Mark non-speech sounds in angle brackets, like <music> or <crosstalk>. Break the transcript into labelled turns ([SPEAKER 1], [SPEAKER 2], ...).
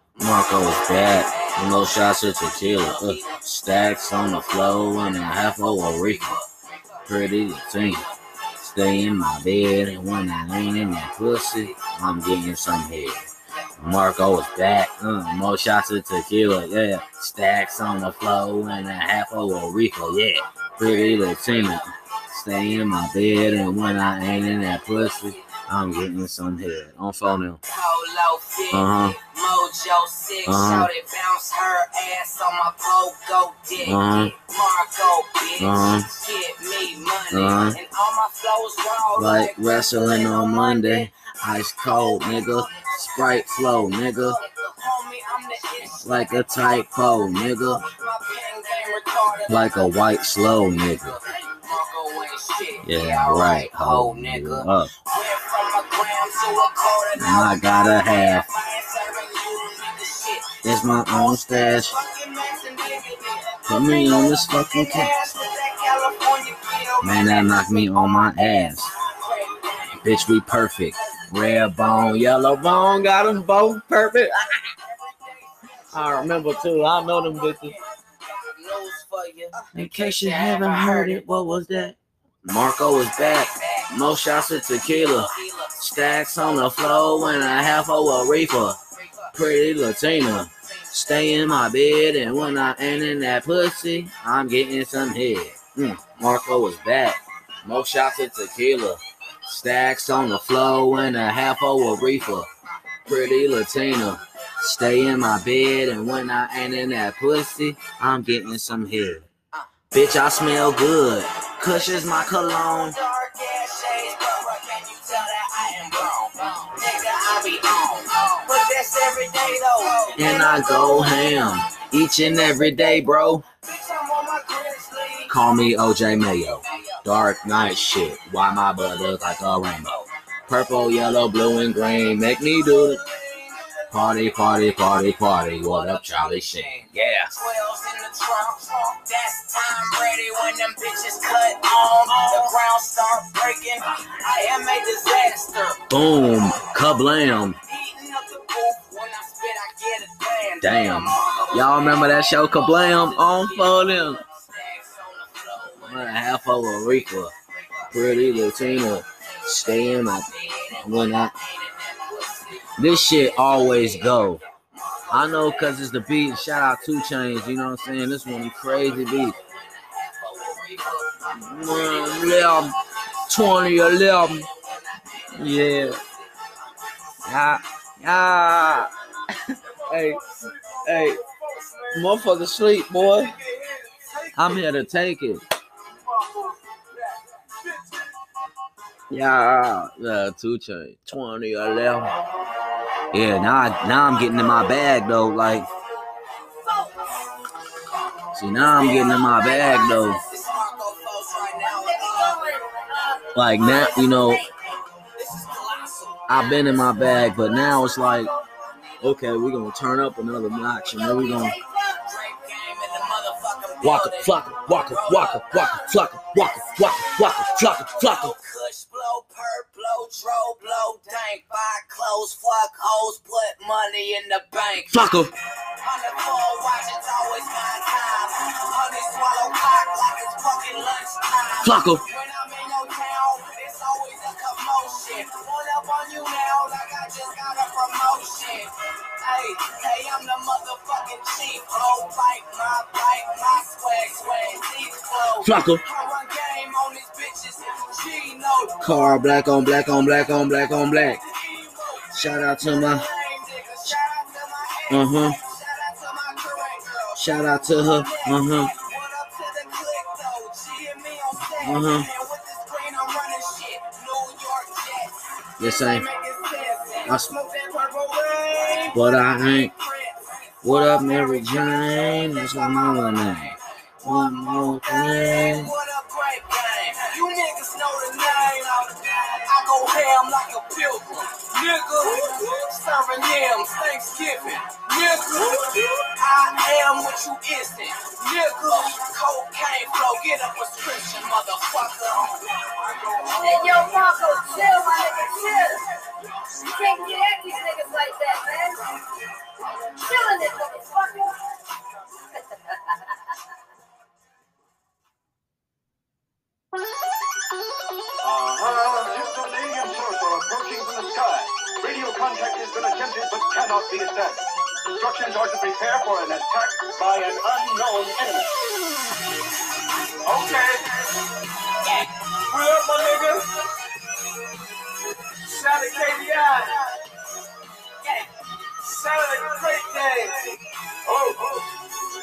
[SPEAKER 1] Marco is back. No shots of tequila. Uh, stacks on the floor and a half of a reefer. Pretty thing. Stay in my bed and when I ain't in that pussy, I'm getting some head. Marco is back. Uh, more shots of tequila. Yeah. Stacks on the floor and a half of a reefer. Yeah. Pretty Latina. Stay in my bed and when I ain't in that pussy, I'm getting some head. On phone now. Uh-huh.
[SPEAKER 2] Mojo 6
[SPEAKER 1] Uh-huh.
[SPEAKER 2] Shorty bounce her ass on my pogo dick.
[SPEAKER 1] Uh-huh.
[SPEAKER 2] Marco, bitch,
[SPEAKER 1] Uh-huh.
[SPEAKER 2] get me money.
[SPEAKER 1] Uh-huh.
[SPEAKER 2] And all my flows raw
[SPEAKER 1] like wrestling on Monday. Ice cold, nigga. Sprite flow, nigga.
[SPEAKER 2] Homie, I'm the ish.
[SPEAKER 1] Like a typo, nigga.
[SPEAKER 2] My pen game retarded.
[SPEAKER 1] Like a white slow, nigga.
[SPEAKER 2] Shit.
[SPEAKER 1] Yeah, right, ho,
[SPEAKER 2] ho,
[SPEAKER 1] nigga. Up.
[SPEAKER 2] Went from a gram to a quarter.
[SPEAKER 1] I got a half.
[SPEAKER 2] I ain't serving you nigga shit.
[SPEAKER 1] It's my own stash. Put me on this fucking cat.
[SPEAKER 2] Cash with that California kill.
[SPEAKER 1] Man, that knocked me on my ass. Bitch, we perfect. Red bone, yellow bone, got them both perfect. <laughs> I remember too. I know them bitches.
[SPEAKER 2] News for you.
[SPEAKER 1] In case you haven't heard it, what was that? Marco is back. More shots of tequila. Stacks on the floor and a half of a reefer. Pretty Latina. Stay in my bed and when I ain't in that pussy, I'm getting some head. Mm, Marco is back. More shots of tequila. Stacks on the floor and a half of a reefer. Pretty Latina. Stay in my bed and when I ain't in that pussy, I'm getting some head. Bitch, I smell good. Kush is my cologne. And I go ham each and every day, bro. Call me OJ Mayo. Dark night shit. Why my blood look like a rainbow? Purple, yellow, blue, and green. Make me do it. Party, party, party, party. What up, Charlie Sheen? Yeah.
[SPEAKER 2] 12s in the trunk. That's time ready when them bitches cut on. The ground start breaking. I am a disaster.
[SPEAKER 1] Boom. Kablam.
[SPEAKER 2] Eating up the booth. When I spit, I get a
[SPEAKER 1] Damn.
[SPEAKER 2] damn.
[SPEAKER 1] Y'all remember that show Kablam on for them?
[SPEAKER 2] Stacks on the floor.
[SPEAKER 1] One and a half of a Rica. Pretty Latina. Stay in my when I this shit always go. I know cause it's the beat. Shout out 2 Chainz, you know what I'm saying? This one crazy beat. One eleven, 2011. Yeah. Yeah. Yeah. Ah, ah. <laughs> hey, hey, motherfucker sleep, boy. I'm here to take it. Yeah, yeah, two chain, 2011. Yeah, now I, now I'm getting in my bag though. Like, see, now I'm getting in my bag though. Like now, you know. I've been in my bag, but now it's like, okay, we're gonna turn up another notch, and then we're gonna
[SPEAKER 2] motherfucking
[SPEAKER 1] walk a
[SPEAKER 2] building.
[SPEAKER 1] flocka, walk a walk a walk a flocka, walk a walk a walk a flocka, flocka.
[SPEAKER 2] Blow, Kush blow, perp blow, dro blow, dank, buy clothes, fuck hoes, put money in the bank.
[SPEAKER 1] Flocka.
[SPEAKER 2] On the phone, watch it's always my time. Honey swallow cock like it's fucking lunchtime.
[SPEAKER 1] Flocka.
[SPEAKER 2] When I'm in your town, it's always a commotion. Pull up on you now like I just got a promotion. Hey, hey, I'm the motherfucking chief. My my swag, swag, these. I.
[SPEAKER 1] Car black on black on black on black on black. Shout out to my Uh-huh. Shout out to her. Uh-huh. Uh-huh. This ain't I s- but I ain't. What up, Mary Jane? That's my mama name. One more thing.
[SPEAKER 2] What up, great game? You niggas know the name. I go ham like a pilgrim. Nigga, yams, Thanksgiving. Nigga, I am what you isn't. Nigga, cocaine flow, get a prescription, motherfucker.
[SPEAKER 3] Hey, yo, Marco, chill, my nigga, chill. You can't get at these niggas like that, man. Chilling it, motherfucker. <laughs>
[SPEAKER 4] Alien approaching from the sky. Radio contact has been attempted but cannot be established. Instructions are to prepare for an attack by an unknown enemy.
[SPEAKER 5] Okay. What up, my nigga? Great Day. Oh.